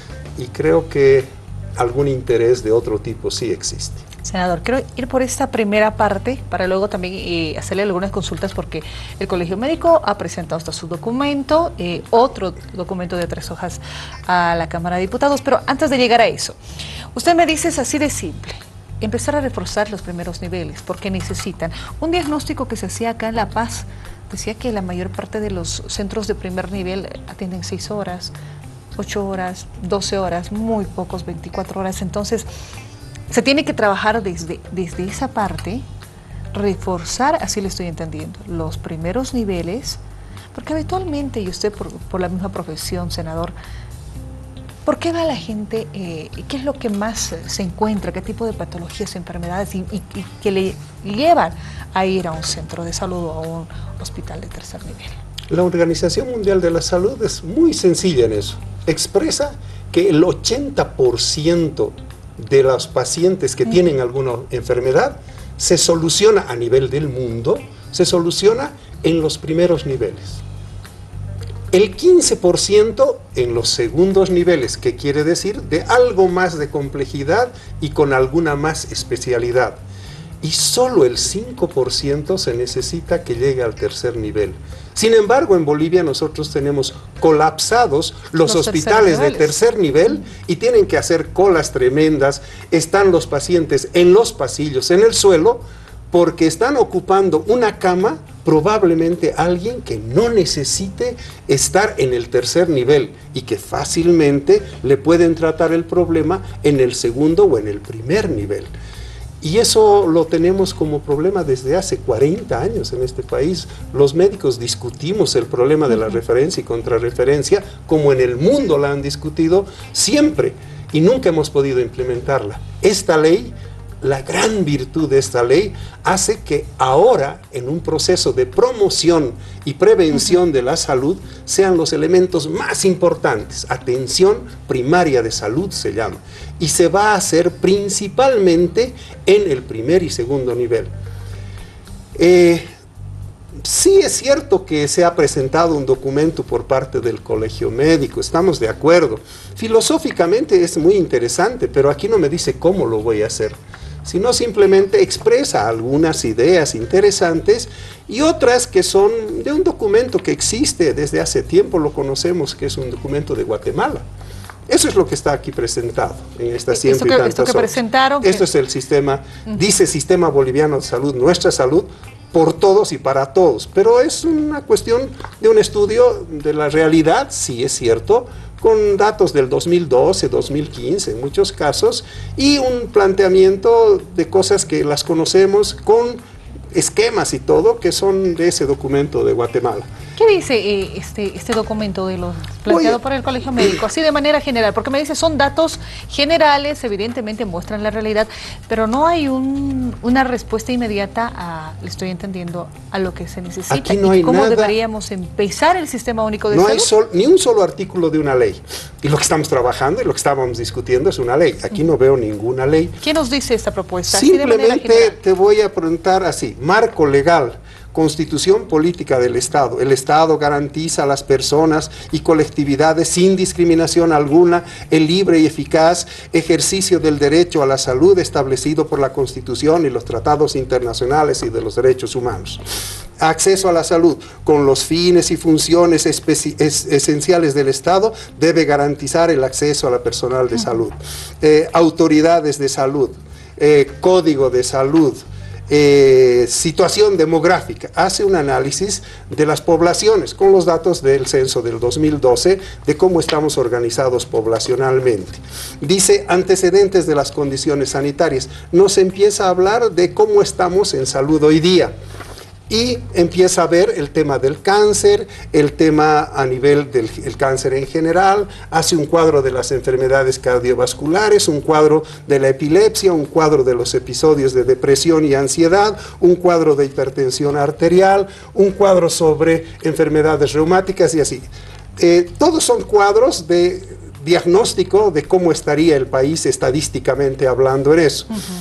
Y creo que algún interés de otro tipo sí existe. Senador, quiero ir por esta primera parte para luego también eh, hacerle algunas consultas porque el Colegio Médico ha presentado hasta su documento, eh, otro documento de tres hojas a la Cámara de Diputados, pero antes de llegar a eso, usted me dice es así de simple, empezar a reforzar los primeros niveles porque necesitan un diagnóstico que se hacía acá en La Paz, decía que la mayor parte de los centros de primer nivel atienden seis horas, 8 horas, 12 horas, muy pocos, 24 horas. Entonces, se tiene que trabajar desde, desde esa parte, reforzar, así le estoy entendiendo, los primeros niveles, porque habitualmente, y usted por, la misma profesión, senador, ¿por qué va la gente, eh, qué es lo que más se encuentra, qué tipo de patologías, enfermedades y, y que le llevan a ir a un centro de salud o a un hospital de tercer nivel? La Organización Mundial de la Salud es muy sencilla en eso expresa que el 80% de los pacientes que tienen alguna enfermedad se soluciona a nivel del mundo, se soluciona en los primeros niveles. El 15% en los segundos niveles, que quiere decir de algo más de complejidad y con alguna más especialidad. y solo el 5% se necesita que llegue al tercer nivel. Sin embargo, en Bolivia nosotros tenemos colapsados los, hospitales de tercer nivel y tienen que hacer colas tremendas. Están los pacientes en los pasillos, en el suelo, porque están ocupando una cama probablemente alguien que no necesite estar en el tercer nivel y que fácilmente le pueden tratar el problema en el segundo o en el primer nivel. Y eso lo tenemos como problema desde hace 40 años en este país. Los médicos discutimos el problema de la referencia y contrarreferencia como en el mundo la han discutido siempre y nunca hemos podido implementarla. Esta ley la gran virtud de esta ley hace que ahora, en un proceso de promoción y prevención de la salud, sean los elementos más importantes. Atención primaria de salud se llama. Y se va a hacer principalmente en el primer y segundo nivel. Eh, sí es cierto que se ha presentado un documento por parte del colegio médico, estamos de acuerdo. Filosóficamente es muy interesante, pero aquí no me dice cómo lo voy a hacer sino simplemente expresa algunas ideas interesantes y otras que son de un documento que existe desde hace tiempo, lo conocemos, que es un documento de Guatemala. Eso es lo que está aquí presentado en estas y tantas esto que presentaron. Esto es el sistema, dice Sistema Boliviano de Salud, nuestra salud, por todos y para todos. Pero es una cuestión de un estudio de la realidad, sí es cierto, con datos del 2012, 2015 en muchos casos, y un planteamiento de cosas que las conocemos con esquemas y todo que son de ese documento de Guatemala. ¿Qué dice eh, este, este documento de los planteado por el Colegio Médico? Así de manera general, porque me dice son datos generales, evidentemente muestran la realidad, pero no hay una respuesta inmediata a, le estoy entendiendo, a lo que se necesita. Aquí no hay ¿Cómo deberíamos empezar el sistema único de salud? No hay ni un solo artículo de una ley. Y lo que estamos trabajando y lo que estábamos discutiendo es una ley. Aquí no veo ninguna ley. ¿Qué nos dice esta propuesta? Simplemente te voy a preguntar así, marco legal Constitución política del Estado. El Estado garantiza a las personas y colectividades sin discriminación alguna el libre y eficaz ejercicio del derecho a la salud establecido por la Constitución y los tratados internacionales y de los derechos humanos. Acceso a la salud con los fines y funciones esenciales del Estado debe garantizar el acceso a la personal de salud. Eh, autoridades de salud, eh, código de salud, eh, situación demográfica, hace un análisis de las poblaciones con los datos del censo del 2012 de cómo estamos organizados poblacionalmente. Dice antecedentes de las condiciones sanitarias. Nos empieza a hablar de cómo estamos en salud hoy día y empieza a ver el tema del cáncer, el tema a nivel del cáncer en general, hace un cuadro de las enfermedades cardiovasculares, un cuadro de la epilepsia, un cuadro de los episodios de depresión y ansiedad, un cuadro de hipertensión arterial, un cuadro sobre enfermedades reumáticas y así. Eh, todos son cuadros de diagnóstico de cómo estaría el país estadísticamente hablando en eso.